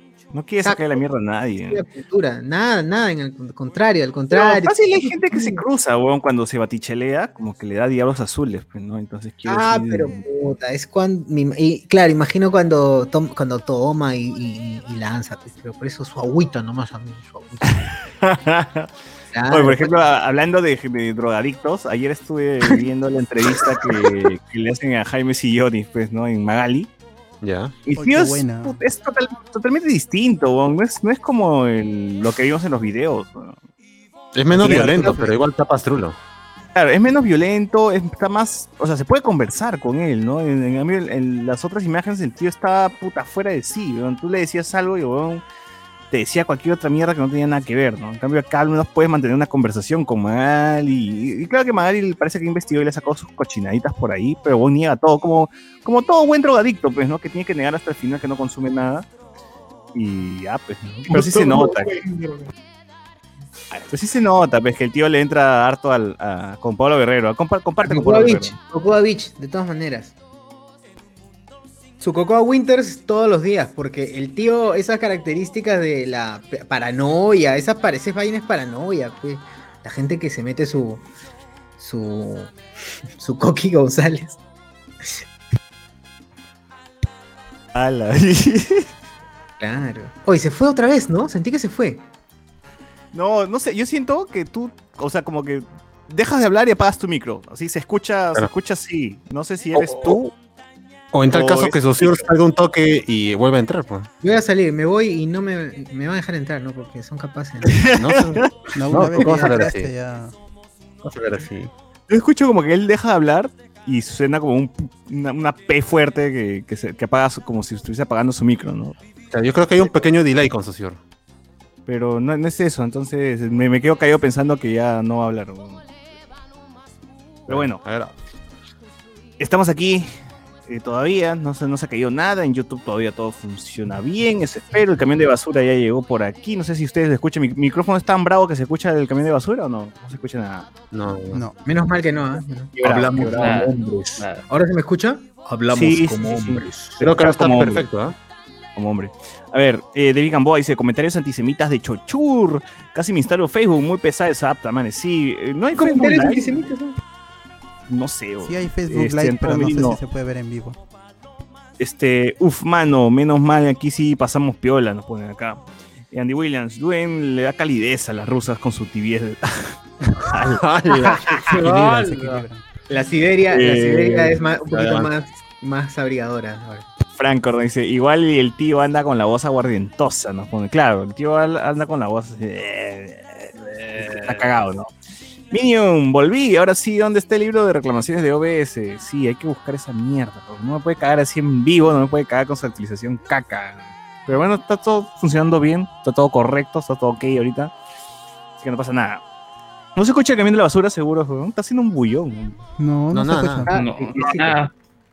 No quiere Exacto. sacar la mierda a La nadie. cultura, nada, nada, en el contrario, al contrario. fácil hay gente que se cruza, weón, cuando se batichelea, como que le da diablos azules, pues, ¿no? Entonces quiere Ah, decir- pero puta, es cuando. y, claro, imagino cuando, tom- cuando toma y, y- y lanza, pues, pero por eso su agüita nomás a mí, su agüita. Claro, Oye, por ejemplo, hablando de, de drogadictos, ayer estuve viendo la entrevista que, que le hacen a Jaime Silloni, pues, ¿no? En Magali. Ya. Y es, buena. es total- totalmente distinto, weón. no es, no es como el- lo que vimos en los videos. weón. Es menos Sí, violento, pero igual está pastrulo. Claro, es menos violento, es- está más, o sea, se puede conversar con él, ¿no? En, las otras imágenes el tío estaba puta fuera de sí, weón. Tú le decías algo y weón, te decía cualquier otra mierda que no tenía nada que ver, ¿no? En cambio acá al menos puedes mantener una conversación con Magali. Y, y claro que Magali parece que investigó y le sacó sus cochinaditas por ahí, pero weón niega todo, como, como todo buen drogadicto, pues, ¿no? Que tiene que negar hasta el final que no consume nada. Y ya, pues, ¿no? Pero sí se nota. Pues sí se nota, pues que el tío le entra harto al, a- con Pablo Guerrero. Compa- comparte con Pablo Beach, Guerrero. Cocoa Beach, de todas maneras. Su Cocoa Winters todos los días, porque el tío, esas características de la paranoia, esas pareces vainas paranoia, pues. La gente que se mete su. su. su Coqui González. Ala. Claro. Hoy se fue otra vez, ¿no? Sentí que se fue. no, no sé, yo siento que tú, o sea, como que dejas de hablar y apagas tu micro. Así se escucha, se escucha así. No sé si eres O- tú. O en tal O caso es- que Saussure salga un toque y vuelva a entrar, pues. Yo voy a salir, me voy y no me, me van a dejar entrar, ¿no? Porque son capaces. ¿no? No, No, No, vez vamos ya a hablar así. ya. Vamos a ver así. Yo escucho como que él deja de hablar y suena como un- una, una P fuerte que, que, se, que apaga su- como si estuviese apagando su micro, ¿no? O sea, yo creo que hay un pequeño delay con Saussure. Pero no, no es eso, entonces me, me quedo caído pensando que ya no va a hablar. Pero bueno, A ver, Estamos aquí eh, todavía, no se, no se ha caído nada, en YouTube todavía todo funciona bien, eso espero, el camión de basura ya llegó por aquí, no sé si ustedes escuchan, mi micrófono es tan bravo que se escucha el camión de basura o no, no se escucha nada. no, no. No. Menos mal que no, ¿ah? Bravo, Hablamos. Nada, hombres. nada. ¿Ahora se me escucha? Hablamos Sí, como sí, hombres. Creo que ahora está como hombre, perfecto, ¿ah? como hombre. A ver, eh, David Gamboa dice, comentarios antisemitas de Chochur, casi me instalo Facebook, muy pesada esa app, man. Sí, eh, no hay Comentarios Live, antisemitas, ¿no? No sé. o- Sí hay Facebook Este, Live, pero no sé si se puede ver en vivo. Este, uf, mano, menos mal, aquí sí pasamos piola, nos ponen acá. Y Andy Williams, Duen le da calidez a las rusas con su tibieza. La Siberia, la Eh, Siberia es más, un poquito más, más abrigadora. ahora. Franco dice, igual y el tío anda con la voz aguardientosa, nos pone. Claro, el tío anda con la voz así, eh, eh, Está cagado, ¿no? Minion, volví, ahora sí, ¿dónde está el libro de reclamaciones de OBS? Sí, hay que buscar esa mierda, bro. no me puede cagar así en vivo, no me puede cagar con su actualización caca. Pero bueno, está todo funcionando bien, está todo correcto, está todo ok ahorita, así que no pasa nada. No se escucha el camión de la basura, seguro, weón. Está haciendo un bullón. No, no, No, se nada, escucha. Ah, No, nada.